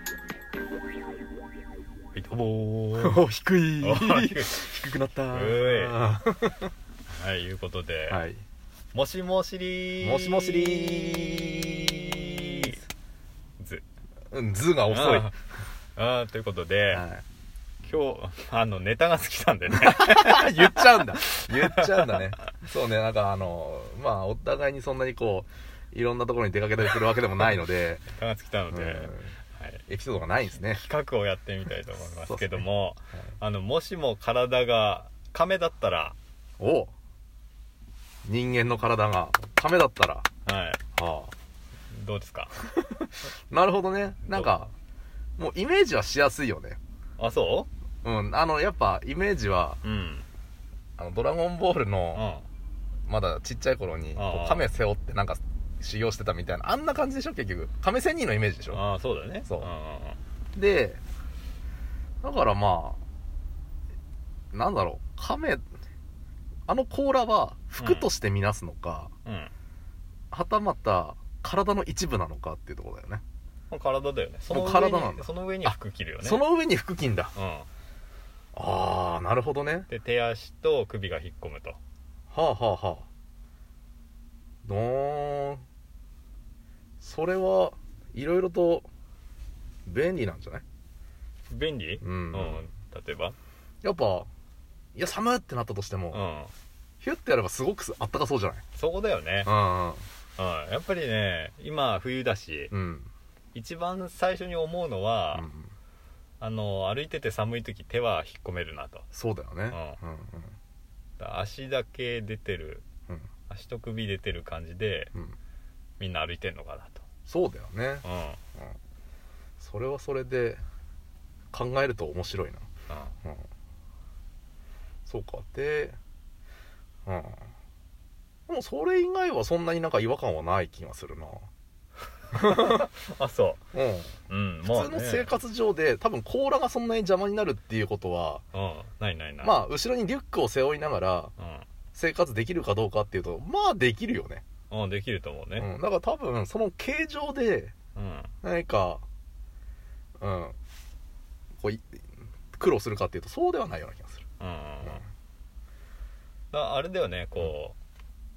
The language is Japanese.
はいどうもーお低いお 低い低くなったういはいいうことで、はいもしもしりーもしもしりーずうん図が遅いあーあーということで、は今日あのネタが好きなんで ねい 言っちゃうんだ言っちゃうんだねそうねなんかあのまあお互いにそんなにこういろんなところに出かけたりするわけでもないので、ネタが好きなのうんで、はい、エピソードがないんですね企画をやってみたいと思いますけども、そうっすねあのもしも体が亀だったらお人間の体が亀だったらはいああどうですかなるほどねなんかもうイメージはしやすいよねあそうんあのやっぱイメージはううんあのドラゴンボールうのんまだちっちゃい頃にこああう亀背負ってなんか修行してたみたいなあんな感じでしょ結局亀仙人のイメージでしょああそうだねそうんんんでだからまあなんだろう亀あの甲羅は服として見なすのか、うんはたまた体の一部なのかっていうところだよねまあ体だよねそのもう上体なんにだその上に服着るよねその上に腹筋だうんああなるほどねで手足と首が引っ込むとはあはあはあどーんそれはいろいろと便利なんじゃない便利うん例えばやっぱいや寒ってなったとしても、うんヒュッてやればすごくあったかそうじゃないそこだよねううんやっぱりね今冬だしんうん一番最初に思うのはうんあの歩いてて寒い時手は引っ込めるなとそうだよねうん足だけ出てるうん足と首出てる感じでうんうんみんな歩いてんのかなそうだよねとうんうんそれはそれで考えると面白いなうんそうかでうんでもそれ以外はそんなになんか違和感はない気がするなあそうんううんまあ普通ねの生活上で多分甲羅がそんなに邪魔になるっていうことはうんないないないまあ後ろにリュックを背負いながらあ生活できるかどうかっていうとまあできるよねうんうんできると思うねうん、だから多分その形状でうん何かうんこうい苦労するかっていうとそうではないような気がする、うんうんうんうんだあれだよねこう、